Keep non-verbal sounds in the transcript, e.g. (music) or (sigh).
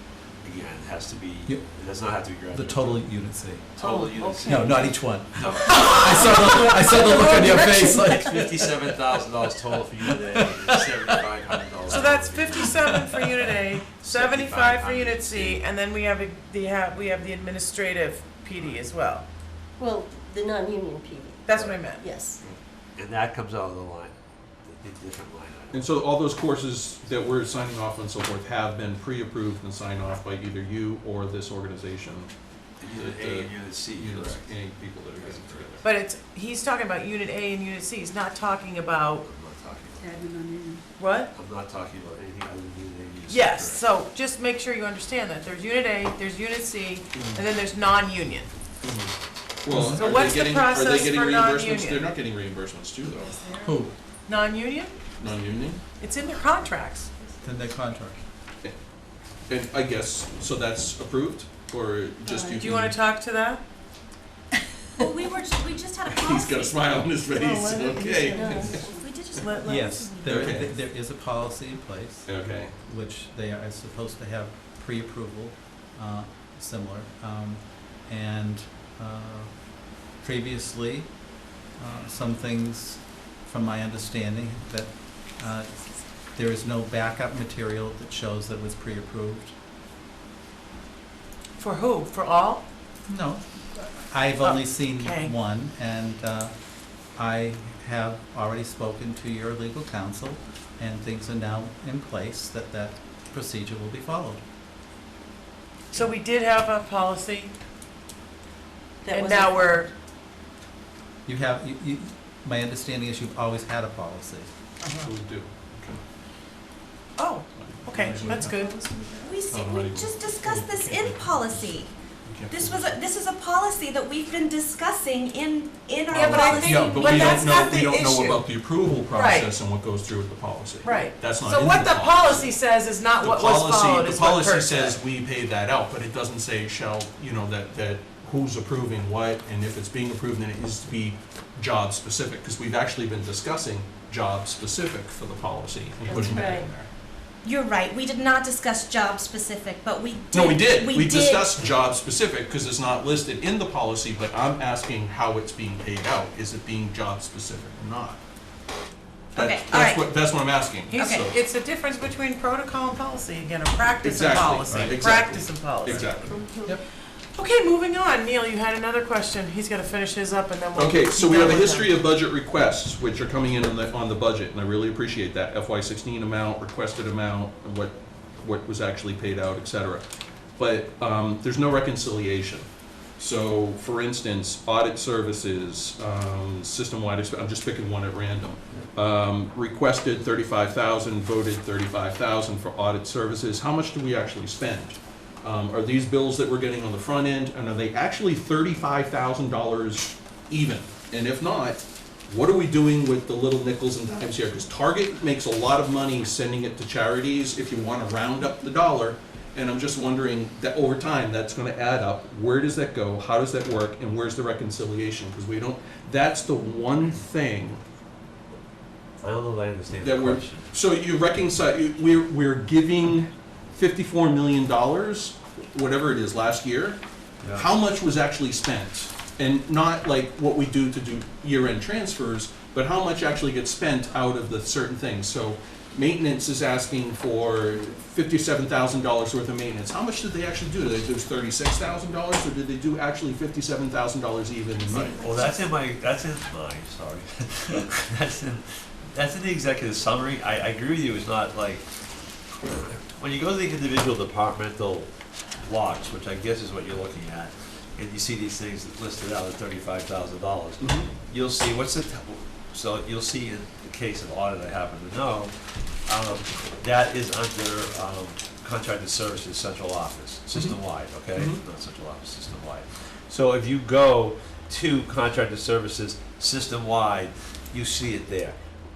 Again, it has to be, Yep. it does not have to be The graduated. total Hmm. unit C. Total Oh, units. okay. No, not each one. No, I saw the, I saw the look on your face like, fifty-seven thousand dollars total for unit A, seventy-five hundred dollars. So that's fifty-seven for unit A, seventy-five for unit C, and then we have, a- the, ha- we have the administrative PD as well. Well, the non-union PD, That's what I meant. yes. And that comes out of the line, the the different line item. And so all those courses that we're signing off and so forth have been pre-approved and signed off by either you or this organization, Unit A and unit C, you know, correct? any people that are getting together. But it's, he's talking about unit A and unit C, he's not talking I'm about, not talking about, what? I'm not talking about anything other than unit A and unit C. Yes, correct? so just make sure you understand that, there's unit A, there's unit C, and then there's non-union. Well, So are what's they the getting, are process they getting for reimbursements? non-union? They're not getting reimbursements too, though. who? Non-union? Non-union? It's in their contracts. Then the contract. And I guess, so that's approved or just you Uh, Do can. you wanna talk to that? Well, we were, we just had a (laughs) policy. He's got a smile on his face, why don't you okay. No. We did just. Let- let- Yes, there, Okay. there is a policy in place. Okay. Which they are supposed to have pre-approval, uh, similar. Um, and, uh, previously, uh, some things, from my understanding, that, uh, there is no backup material that shows that it was pre-approved. For who? For all? No, I've Oh, only seen okay. one, and uh, I have already spoken to your legal counsel, and things are now in place that that procedure will be followed. So we did have a policy, That and was now a- we're, You have, you, you, my understanding is you've always had a policy. We do. oh, okay, that's good. We, s- we Alrighty. just discussed this in policy. Okay. This was, a- this is a policy that we've been discussing in, in Yeah, our but I policy. think- No, but but we that's don't know, not we the don't know issue. about the approval process and what goes through with the policy. Right. That's not So in what the the policy says is not The what was policy- followed, is what The Kurt policy says said. we pay that out, but it doesn't say shall, you know, that, that who's approving what, and if it's being approved, then it needs to be job-specific, because we've actually been discussing job-specific for the policy and That's putting that in right. there. You're right, we did not discuss job specific, but we did. No, we did, we discussed job-specific, because it's not listed in the policy, but I'm asking how it's being paid out, is it being job-specific or not? That- Okay, all That's right. what, that's what I'm asking, He's- Okay. so, It's the difference between protocol and policy, again, a practice and Exactly, right, policy, exactly. practice and policy. exactly. Okay, moving on, Neil, you had another question, he's gonna finish his up and then we'll. Okay, so we have a history of budget requests, which are coming in on the, on the budget, and I really appreciate that. FY sixteen amount, requested amount, and what, what was actually paid out, et cetera. But, um, there's no reconciliation. So, for instance, audit services, um, system-wide, exp- I'm just picking one at random. Um, requested thirty-five thousand, voted thirty-five thousand for audit services. How much do we actually spend? Um, are these bills that we're getting on the front end, and are they actually thirty-five thousand dollars even? And if not, what are we doing with the little nickels and dimes here? Because Target makes a lot of money sending it to charities if you want to round up the dollar. And I'm just wondering that over time, that's going to add up. Where does that go? How does that work? And where's the reconciliation? Because we don't, that's the one thing I don't know that I understand the that we're, question. so you reconcile, you- we're, we're giving fifty-four million dollars, whatever it is, last year. How much was actually spent? And not like what we do to do year-end transfers, but how much actually gets spent out of the certain things? So maintenance is asking for fifty-seven thousand dollars worth of maintenance. How much did they actually do? Did they do thirty-six thousand dollars, or did they do actually fifty-seven thousand dollars even in maintenance? Well, that's in my, that's in my, sorry. (laughs) That's in, that's in the executive summary. I, I agree with you, it's not like, when you go to the individual departmental blocks, which I guess is what you're looking at, and you see these things listed out at thirty-five thousand dollars, Mhm. you'll see, what's the, t- so you'll see in the case of audit I happen to know, um, that is under, um, contracted services, central office, system-wide, okay? Mhm. Not central office, system-wide. So if you go to contracted services, system-wide, you see it there.